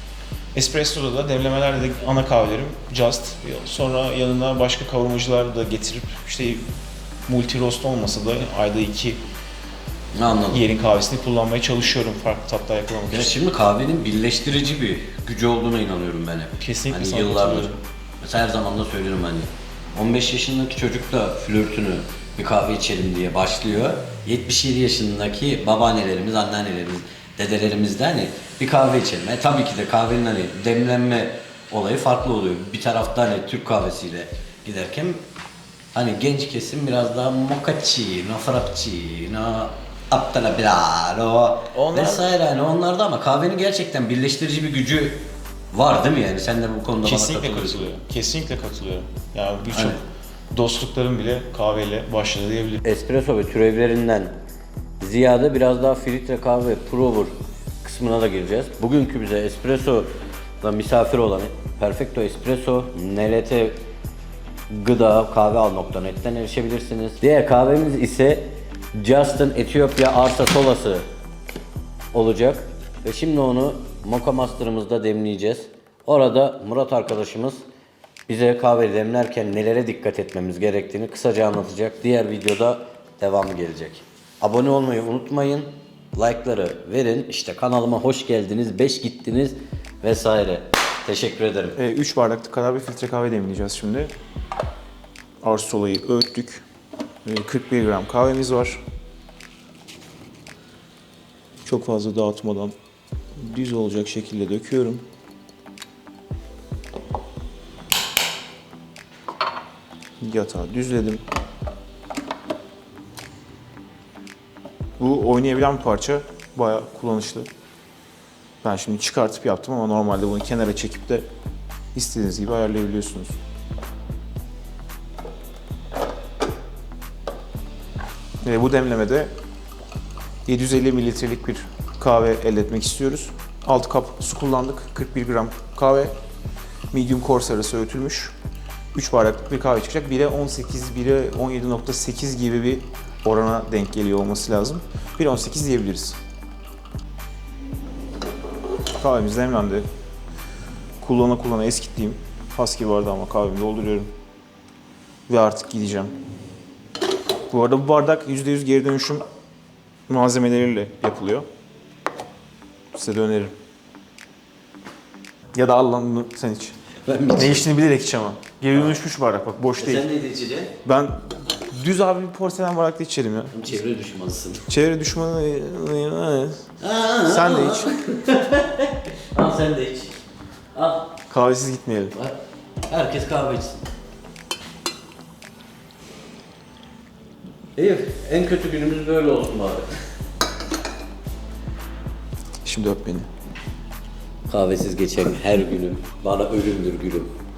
Espresso'da da demlemelerde de ana kahvelerim Just. Sonra yanına başka kavurmacılar da getirip işte multi roast olmasa da ayda iki Anladım. yerin kahvesini kullanmaya çalışıyorum farklı tatlar yakalamak Ya için. şimdi kahvenin birleştirici bir gücü olduğuna inanıyorum ben hep. Kesinlikle hani sana yıllardır. katılıyorum. Mesela her zaman da söylüyorum hani 15 yaşındaki çocuk da flörtünü bir kahve içelim diye başlıyor. 77 yaşındaki babaannelerimiz, anneannelerimiz, dedelerimiz de hani bir kahve içelim. E tabii ki de kahvenin hani demlenme olayı farklı oluyor. Bir tarafta hani Türk kahvesiyle giderken hani genç kesim biraz daha mochaccino, frappuccino, aptalabiralo Onlar- vesaire hani onlarda ama kahvenin gerçekten birleştirici bir gücü var değil mi yani? Sen de bu konuda bana Kesinlikle katılıyorsun. katılıyorum. Kesinlikle katılıyorum. Yani birçok Aynen. dostluklarım bile kahveyle başladı diyebilirim. Espresso ve türevlerinden ziyade biraz daha filtre kahve, prover kısmına da gireceğiz. Bugünkü bize espresso'da misafir olan Perfecto Espresso, NLT gıda kahveal.net'ten erişebilirsiniz. Diğer kahvemiz ise Justin Etiyopya Arsa Solası olacak. Ve şimdi onu Mocha Master'ımızda demleyeceğiz. Orada Murat arkadaşımız bize kahve demlerken nelere dikkat etmemiz gerektiğini kısaca anlatacak. Diğer videoda devamı gelecek. Abone olmayı unutmayın. Like'ları verin. İşte kanalıma hoş geldiniz, 5 gittiniz vesaire. Teşekkür ederim. 3 bardaklık kadar bir filtre kahve demleyeceğiz şimdi. Arsolayı öğüttük. Ee, 41 gram kahvemiz var. Çok fazla dağıtmadan düz olacak şekilde döküyorum. Yatağı düzledim. Bu oynayabilen bir parça. Bayağı kullanışlı. Ben şimdi çıkartıp yaptım ama normalde bunu kenara çekip de istediğiniz gibi ayarlayabiliyorsunuz. Ve bu demlemede 750 mililitrelik bir kahve elde etmek istiyoruz. 6 kap su kullandık. 41 gram kahve. Medium coarse arası öğütülmüş. 3 bardaklık bir kahve çıkacak. 1'e 18, 1'e 17.8 gibi bir orana denk geliyor olması lazım. 1'e 18 diyebiliriz. Kahvemiz demlendi. Kullana kullana eskittiğim Husky bardağıma kahvemi dolduruyorum. Ve artık gideceğim. Bu arada bu bardak %100 geri dönüşüm malzemeleriyle yapılıyor. Size de öneririm. Ya da al lan bunu sen iç. Ben Ne içtiğini bilerek iç ama. Geri dönüşmüş bardak bak boş değil. neydi içeceksin? Ben düz abi bir porselen bardakta içerim ya. Çevre düşmanısın. Çevre düşmanı... Sen de iç. Al sen de iç. Al. Kahvesiz gitmeyelim. Herkes kahve içsin. İyi. En kötü günümüz böyle olsun bari. Şimdi öp beni. Kahvesiz geçen her günüm bana ölümdür gülüm.